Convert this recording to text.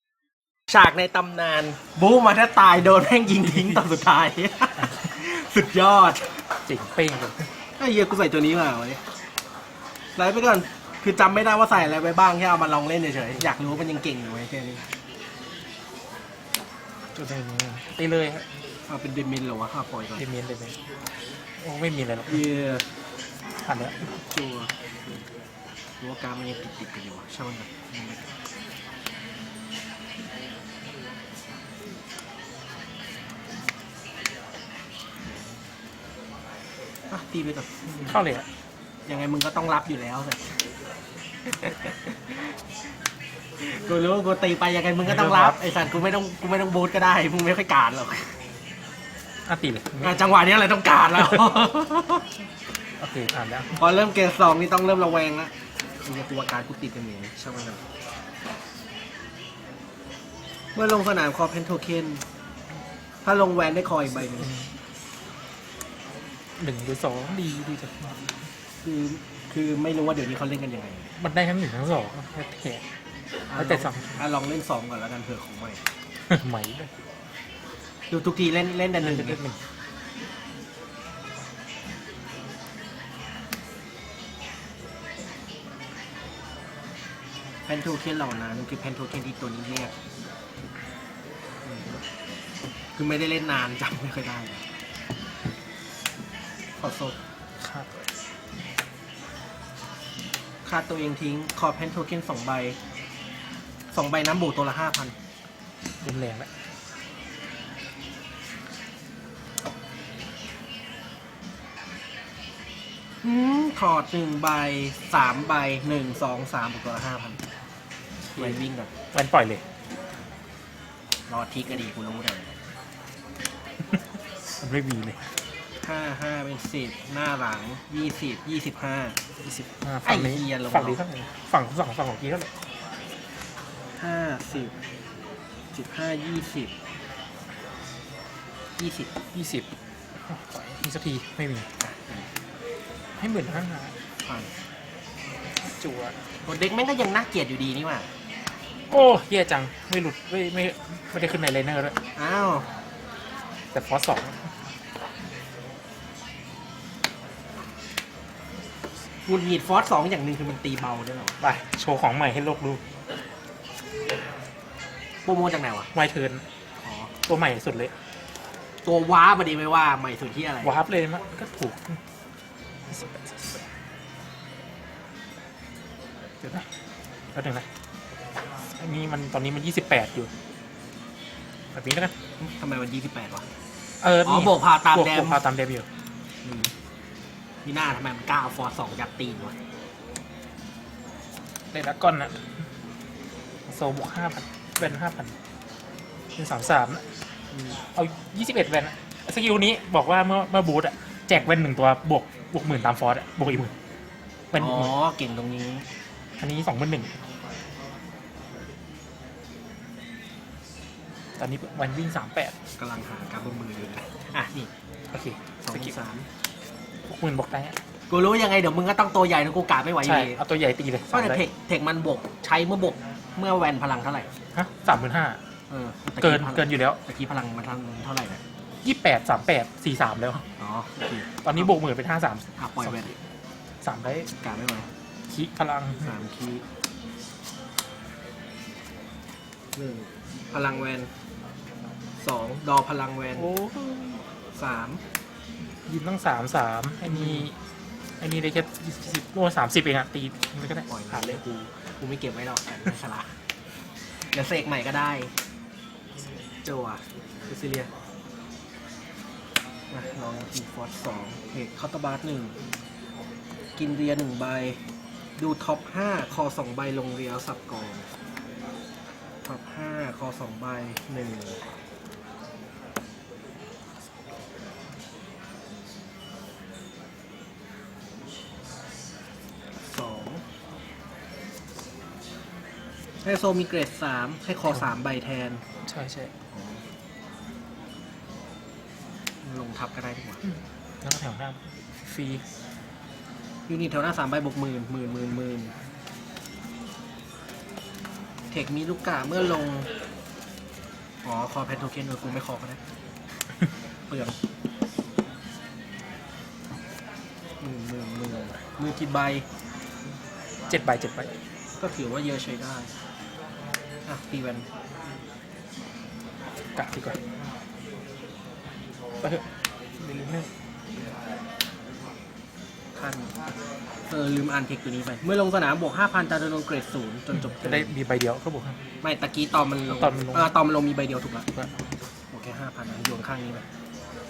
ฉากในตำนาน บู๊มาถ้าตายโดนแม่งยิงทิ้งตอนสุดท้าย สุดยอดเจ๋งเป้งเลยไอ้เหี้ยกูใส่ตัวนี้มาวันนี้ไลฟ์ไปก่อน คือจำไม่ได้ว่าใส่อะไรไปบ้างแค่เอามาลองเล่นเฉยๆอยากรู้ว่ามันยังเก่งอยู่ไหมแค่นี้จุดหนึ่งตีเลยฮะเอาเป็นเดมินเหรอวะข้าปล่อยก่อนเดเมียนเดเมียนโอ้ไม่มีอะไรหรอกเหี้ยผ่านแล้วจัว รู้ว่าการมันยังติดๆกันอยู่วะช่างมันเถอะอะตีไปก่อนเข้าเลยอะยังไงมึงก็ต้องรับอยู่แล้วเลยกูรู้ว่ากูตีไปยังไงมึงก็ต้องรับไอ้สัตว์กูไม่ต้องกูไม่ต้องบูทก็ได้มึงไม่ค่อยการหรอกอะตีเลยอะจังหวะนี้อะไรต้องการแล้ว โอเคผ่านแล้ว พอเริ่มเกมสองนี่ต้องเริ่มระแวงละ มึงจะกลัวการกูติดกันอย่างนี้ใช่ไหมครับเมื่อลงสนามคอเพนโทเคนถ้าลงแวนได้คอยอีกใบหนึงหนึ่งหรือสองดีดีจังคือคือไม่รู้ว่าเดี๋ยวนี้เขาเล่นกันยังไงมันได้ทั้งหนึ่งทั้งสองแค่แล้วแต่สองอะลองเล่นสองก่อนแล้วกันเผื่อของใหม่ไหมเลยดูทุกทีเล่นเล่นแต่หนึ่งเล่นหนึ่ง เพนโทเคนเหล่านั้นคือเพนโทเคนที่ตัวนี้เรียกอืมคือไม่ได้เล่นนานจำไม่ค่อยได้เลยขอโซครับค่าตัวเองทิ้ง ขอเพนโทเคนสองใบ สองใบน้ำบูตัวละห้าพันรุนแรงแล้ว ถอดหนึ่งใบสามใบหนึ่งสองสามบวกตัวละห้าพันไว้วิ่งก่อนแวนปล่อยเลย รอทิกก็ดีกูรู้เลยมันไม่มีเลยห้าห้าเป็นสิบหน้าหลังยี่สิบยี่สิบห้ายี่สิบอ่าไอ้ฝั่งนี้เหี้ยลงฝั่งนี้เท่าไหร่ฝั่งฝั่งฝั่งของกี้เท่าไหร่ห้าสิบสิบห้ายี่สิบยี่สิบยี่สิบมีสักทีไม่มี ให้หมื่นห้าผ่านจัวตัวเด็กแม่งก็ยังน่าเกลียดอยู่ดีนี่หว่าโอ้แย่จัง ไม่หลุดไม่ไม่ไม่ได้ขึ้นในเลเนอร์ด้วย อ้าว แต่ฟอสสองหงุดหงิดฟอสสองอย่างหนึ่งคือมันตีเบาด้วยเหรอไป โชว์ของใหม่ให้โลกดูโปรโมทจากไหนวะไวเทิร์นอ๋อตัวใหม่สุดเลย ตัวว้าบดีไม่ว่าใหม่สุดที่อะไรวาร์ปเลยมั้งก็ถูก เดี๋ยวนะแล้วหนึ่งนะอันนี้มันตอนนี้มันยี่สิบแปดอยู่แบบนี้แล้วกันทำไมวันยี่สิบแปดวะ เอออ๋อนี่บวกพาตามบวกแดบมวกพาตามแดมอยู่อืมมีหน้าทำไมมันก้าวฟอสสองยัดตีนวะในดักก้อนนะโซบวกห้าพันแวนห้าพันเป็นสามสามนะ อืมเอายี่สิบเอ็ดแวนอะสกิลนี้บอกว่าเมื่อเมื่อบูทอะ แจกแวนหนึ่งตัวบวกบวกหมื่นตามฟอร์สอะบวกอีกหมื่นแวนอีอ๋กอหมื่นเก่งตรงนี้ อันนี้สองหมื่นหนึ่งตอนนี้แวนวิ่งสามแปดกำลังหาการบนมืออยู่เลยอะ นี่โอเคสองสกิลสามหกหมื่นบอกได้อะกูรู้ยังไงเดี๋ยวมึงก็ต้องตัวใหญ่นะกูกาดไม่ไหวอใช่ยู่ดีเอาตัวใหญ่ตีเลยเพราะแต่เทคเทคมันบวกใช้เมื่อบวกเมื่อแวนพลังเท่าไหร่ฮะสามหมื่นห้าเออตะเกินพลังเกินอยู่แล้ว ตะกี้พลังมันเท่าเท่าไหร่นะ ยี่แปดสามแปดสี่สามแล้ว อ๋อโอเคตอนนี้บวกหมื่นเป็นห้าสามอะปล่อยแวนสามได้กาดไม่ไหวคิพลังสามคีย์หนึ่งพลังแวนสองดอพลังแวนโอ้สามยินตั้งสามสามไอ้นี่ไอ้นี่ได้แค่สิบโลสามสิบเองอะตีไม่ก็ได้ปล่อยผ่านเลยกูกูไม่เก็บไว้หรอกแต่ไม่ฉลาดเดี๋ยวเสกใหม่ก็ได้โจอะซิซิเลีย มาลองอีฟอสสองเอกคาตาบาร์หนึ่งกินเรียหนึ่งใบ ดูท็อปห้าคอสองใบลงเรียวสับกองท็อปห้าคอสองใบหนึ่งสองให้โซมีเกรดสามให้คอสามใบแทน ใช่ใช่ ลงทับก็ได้ดีกว่าแล้วก็แถวหน้าฟรียูนิตแถวหน้าสามใบบวกหมื่นหมื่นหมื่นหมื่นเทคมีลูกกาเมื่อลง อ๋อ คอแพนโทเคนเออกูไม่คอก็ได้เปลืองหมื่นหมื่นหมื่นมือกี่ใบเจ็ดใบเจ็ดใบก็ถือว่าเยอะใช้ได้ อะตีแวนกะดีกว่า ไปเถอะเดี๋ยวลืมเรื่องคันเออลืมอ่านเทคตัวนี้ไป เมื่อลงสนามบวก5,000จะโดนเกรดศูนย์จนจบจะได้มีใบเดียวก็บอกให้ ไม่ตะกี้ตอนมันลงตอนมันลงเออตอนมันลงมีใบเดียวถูกละว่าโอเคห้าพันโยนข้างนี้ไป